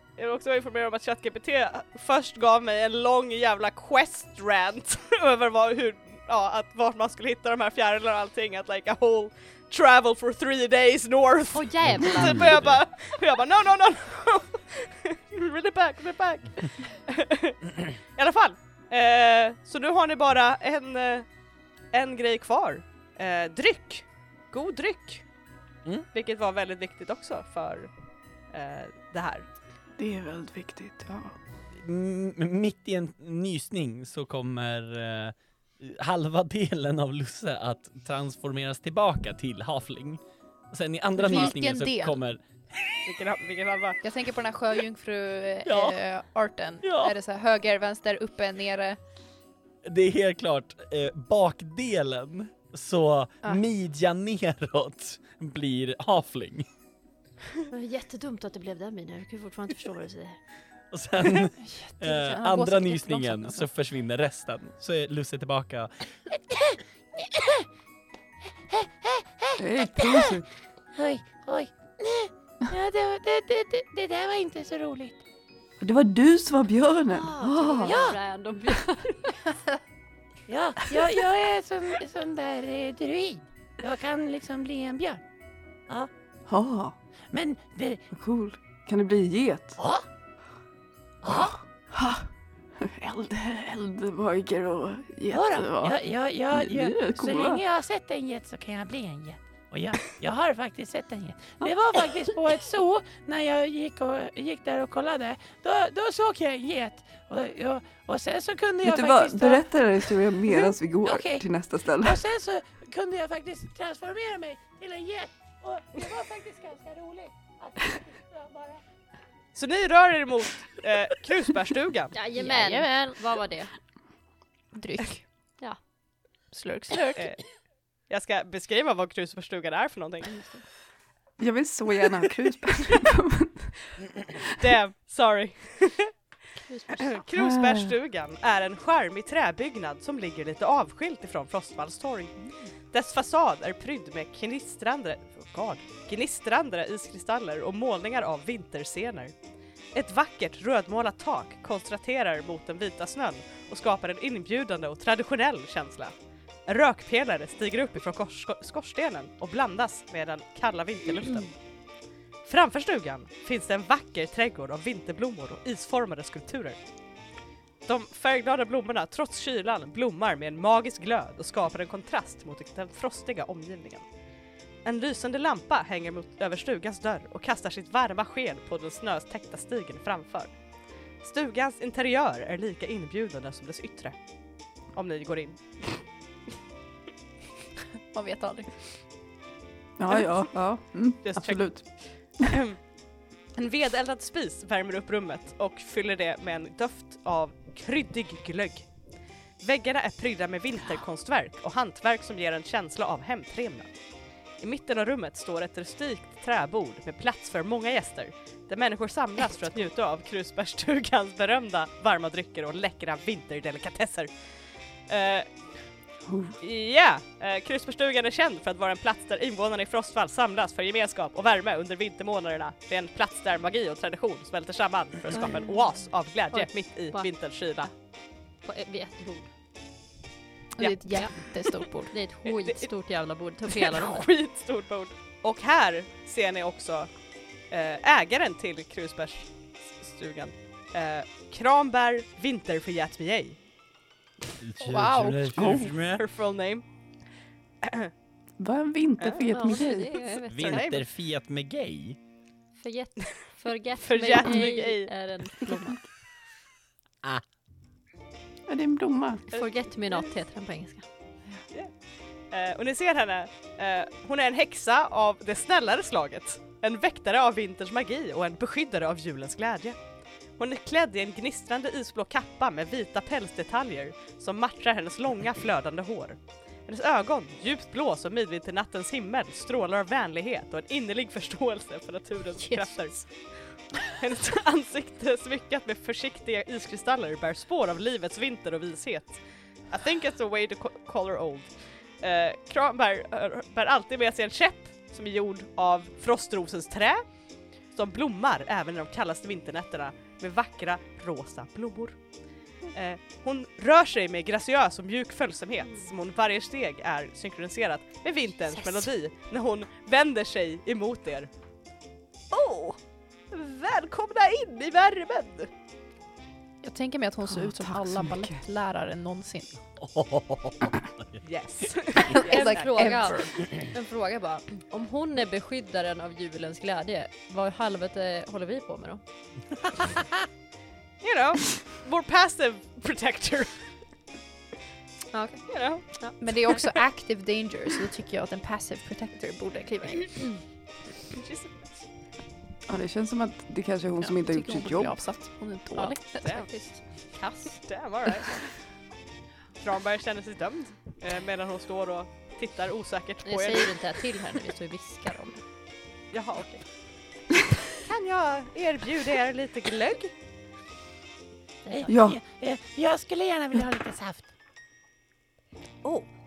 Jag vill också informera om att ChatGPT först gav mig en lång jävla quest rant över vad, hur, ja, att vart man skulle hitta de här fjärilarna och allting, att like a whole travel for three days north. Åh jävlar! Typ, och jag bara, och jag bara no no no no! Run it back, run it back! I alla fall, eh, så nu har ni bara en, eh, en grej kvar. Eh, dryck! God dryck! Mm. Vilket var väldigt viktigt också för eh, det här. Det är väldigt viktigt. Ja. M- mitt i en nysning så kommer eh, halva delen av Lusse att transformeras tillbaka till Hafling. Och sen i andra Vilken nysningen så del? kommer... Vilken, ha- vilken halva? Jag tänker på den här Ja. sjöjungfru-arten. Ja. Är det så här höger, vänster, uppe, nere? Det är helt klart eh, bakdelen, så Ah. midjan neråt blir Hafling. Det var jättedumt att det blev den minen. Jag kan ju fortfarande inte förstå vad du säger. Och sen han eh, går andra säkert nysningen jättelångsamt, så försvinner resten. Så är Lusse tillbaka. Hey, pussy. Oj, oj. Ja, det, det, det, det, det där var inte så roligt. Det var du som var björnen. Ah, Ja. Random. Ja, jag, jag är som sån där eh, druid. Jag kan liksom bli en björn. Ja, Men det... vad cool. Kan det bli get? Ja. Ja. Ha. Eld, eldbojker och Jodå, jätte... jag, jag, jag, Ni- ni är jag, så coola. länge jag har sett en get så kan jag bli en get. Och jag, jag har faktiskt sett en get. Det var faktiskt på ett zoo när jag gick, och, gick där och kollade. Då, då såg jag en get. Och, och, och sen så kunde Vet jag du vad, faktiskt... ta- berätta den här historien medan vi går Okej. till nästa ställe. Och sen så kunde jag faktiskt transformera mig till en get. Och det var faktiskt ganska roligt. Att jag bara... Så ni rör er mot eh, krusbärstugan. Jajamän. Vad var det? Dryck. Ja. Slurk, slurk. Eh, jag ska beskriva vad krusbärstugan är för någonting. Jag vill så gärna ha krusbär. Damn, sorry. Krusbärsstugan är en charmig träbyggnad som ligger lite avskilt ifrån Frostvalls torg. Dess fasad är prydd med gnistrande, oh God, gnistrande iskristaller och målningar av vinterscener. Ett vackert rödmålat tak kontrasterar mot den vita snön och skapar en inbjudande och traditionell känsla. En Rökpelare stiger upp ifrån kors- skorstenen och blandas med den kalla vinterluften. Framför stugan finns det en vacker trädgård av vinterblommor och isformade skulpturer. De färgglada blommorna, trots kylan, blommar med en magisk glöd och skapar en kontrast mot den frostiga omgivningen. En lysande lampa hänger mot, över stugans dörr och kastar sitt varma sken på den snötäckta stigen framför. Stugans interiör är lika inbjudande som dess yttre. Om ni går in. Man vet aldrig. Ja, ja, ja. Mm, Just check. absolut. En vedeldad spis värmer upp rummet och fyller det med en doft av kryddig glögg. Väggarna är prydda med vinterkonstverk och hantverk som ger en känsla av hemtrevnad. I mitten av rummet står ett rustikt träbord med plats för många gäster, där människor samlas för att njuta av krusbärstugans berömda varma drycker och läckra vinterdelikatesser. Eh, Ja, eh, Krusbärstugan är känd för att vara en plats där invånarna i Frostvall samlas för gemenskap och värme under vintermånaderna. Det är en plats där magi och tradition smälter samman för att skapa en oas av glädje Oj. mitt i Va? vinterns kyla. På ett, vid ett bord. Och Det är ett jättestort bord. Det är ett skitstort jävla bord. Ta upp hela rummet. Skitstort bord! Och här ser ni också eh, ägaren till Krusbärsstugan. Eh, Kramberg Vinterfjätmjej. Wow. Her full Eh, name. Vad är en vinter för Ja, det är- getmigej? jag vet inte. Vinterfet med gay? Forget, forget, Forget me me ej ej. är en blomma. Ja, det är en blomma. Forget me not heter den på engelska. Eh, och ni ser henne, eh, hon är en häxa av det snällare slaget. En väktare av vinterns magi och en beskyddare av julens glädje. Hon är klädd i en gnistrande isblå kappa med vita pälsdetaljer som matchar hennes långa flödande hår. Hennes ögon, djupt blå som midvinternattens himmel, strålar av vänlighet och en innerlig förståelse för naturens krafter. Hennes ansikte smyckat med försiktiga iskristaller bär spår av livets vinter och vishet. I think it's a way to co- call her old. Eh, Kranberg eh, bär alltid med sig en käpp som är gjord av frostrosens trä som blommar även i de kallaste vinternätterna med vackra rosa blommor. Eh, hon rör sig med graciös och mjuk följsamhet som hon varje steg är synkroniserat med vinterns melodi när hon vänder sig emot er. Åh! Oh! välkomna in i värmen! Jag tänker mig att hon ser ut som alla balettlärare någonsin. Yes. En fråga, en fråga bara. Om hon är beskyddaren av julens glädje, vad i helvete håller vi på med då? you know, more passive protector. Ah, okay. You know. Men det är också active danger så då tycker jag att en passive protector borde kliva in. She's- Ja, det känns som att det kanske är hon som inte har gjort sitt jobb. Avsatt. Hon är dålig. Faktiskt. Kass. Damn alright. Kranberg känner sig dömd eh, medan hon står och tittar osäkert på Jag er. säger inte det här till henne, vi står och viskar om det. Jaha okej. Kan jag erbjuda er lite glögg? Ja. Jag, jag skulle gärna vilja ha lite saft.